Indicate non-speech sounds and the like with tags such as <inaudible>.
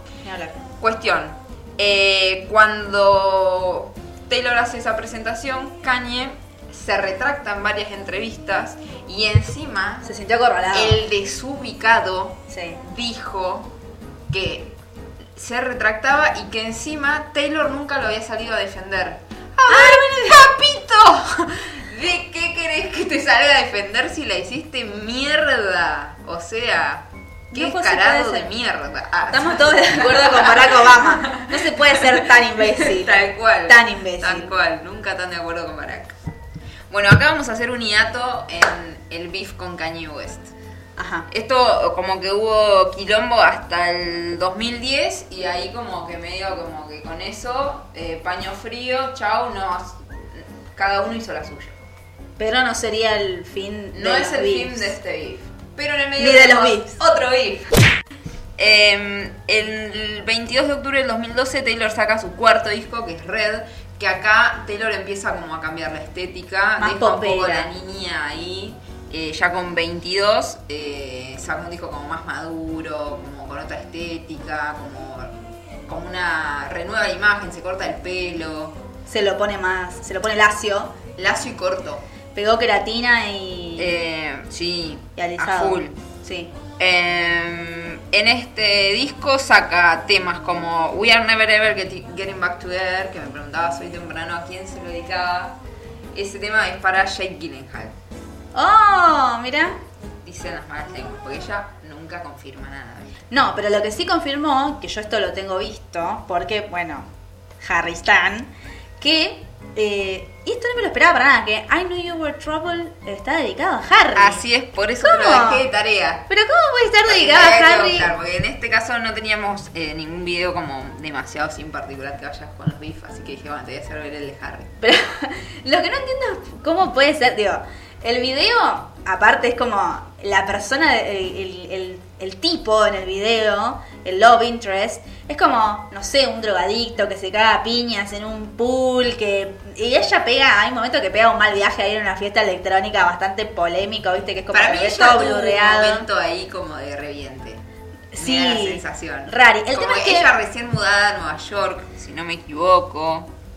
Ni hablar. Cuestión, eh, cuando Taylor hace esa presentación, Kanye se retracta en varias entrevistas y encima Se sintió acorralado. el desubicado Sí. dijo que se retractaba y que encima Taylor nunca lo había salido a defender. Ah, ¡A ver, papito! <laughs> ¿De qué querés que te salga a defender si la hiciste mierda? O sea, qué No, pues, sí descarado puede de ser. mierda. Ah, Estamos todos <laughs> de acuerdo con Barack Obama. No se puede ser tan imbécil. Tal cual. Tan imbécil. Tal cual. Nunca tan de acuerdo con Barack. Bueno, acá vamos a hacer un hiato en el beef con Kanye West. Ajá. Esto como que hubo quilombo hasta el 2010 y ahí como que medio como que con eso, eh, paño frío, chau, nos, cada uno hizo la suya. Pero no sería el fin. de No es los el beefs. fin de este beef. Pero en el medio Ni de los tenemos beefs. otro beef. Eh, el 22 de octubre del 2012 Taylor saca su cuarto disco que es Red, que acá Taylor empieza como a cambiar la estética, Más deja un poco la popera. niña ahí, eh, ya con 22 eh, saca un disco como más maduro, como con otra estética, como, como una renueva la imagen, se corta el pelo. Se lo pone más. Se lo pone lacio. lazo y corto. Pegó queratina y, Eh, sí, y alisado. a full. Sí. Eh, en este disco saca temas como We Are Never Ever Get- Getting Back Together, que me preguntabas hoy temprano a quién se lo dedicaba. Ese tema es para Jake Gyllenhaal, ¡Oh! Mira. dicen las malas lenguas, porque ella nunca confirma nada. No, pero lo que sí confirmó, que yo esto lo tengo visto, porque, bueno, Harry Stan, que. eh, y esto no me lo esperaba para nada, que I Knew You Were Trouble está dedicado a Harry. Así es, por eso te lo ¿Cómo? dejé de tarea. Pero ¿cómo puede estar Tarea que dedicada a Harry? buscar, porque en este caso no teníamos eh, ningún video como demasiado sin particular que vayas con los beef, así que dije, bueno, te voy a hacer ver el de Harry. Pero <laughs> lo que no entiendo es cómo puede ser, digo, el video, aparte es como la persona, el, el- el- el tipo en el video, el love interest, es como, no sé, un drogadicto que se caga a piñas en un pool, que... Y ella pega, hay un momento que pega un mal viaje ahí en una fiesta electrónica bastante polémica, viste, que es como Para mí que ella ves todo tuvo blurreado. un momento ahí como de reviente. Sí, Me da la sensación. rari. El Como tema es que- ella recién mudada a Nueva York, si no me equivoco.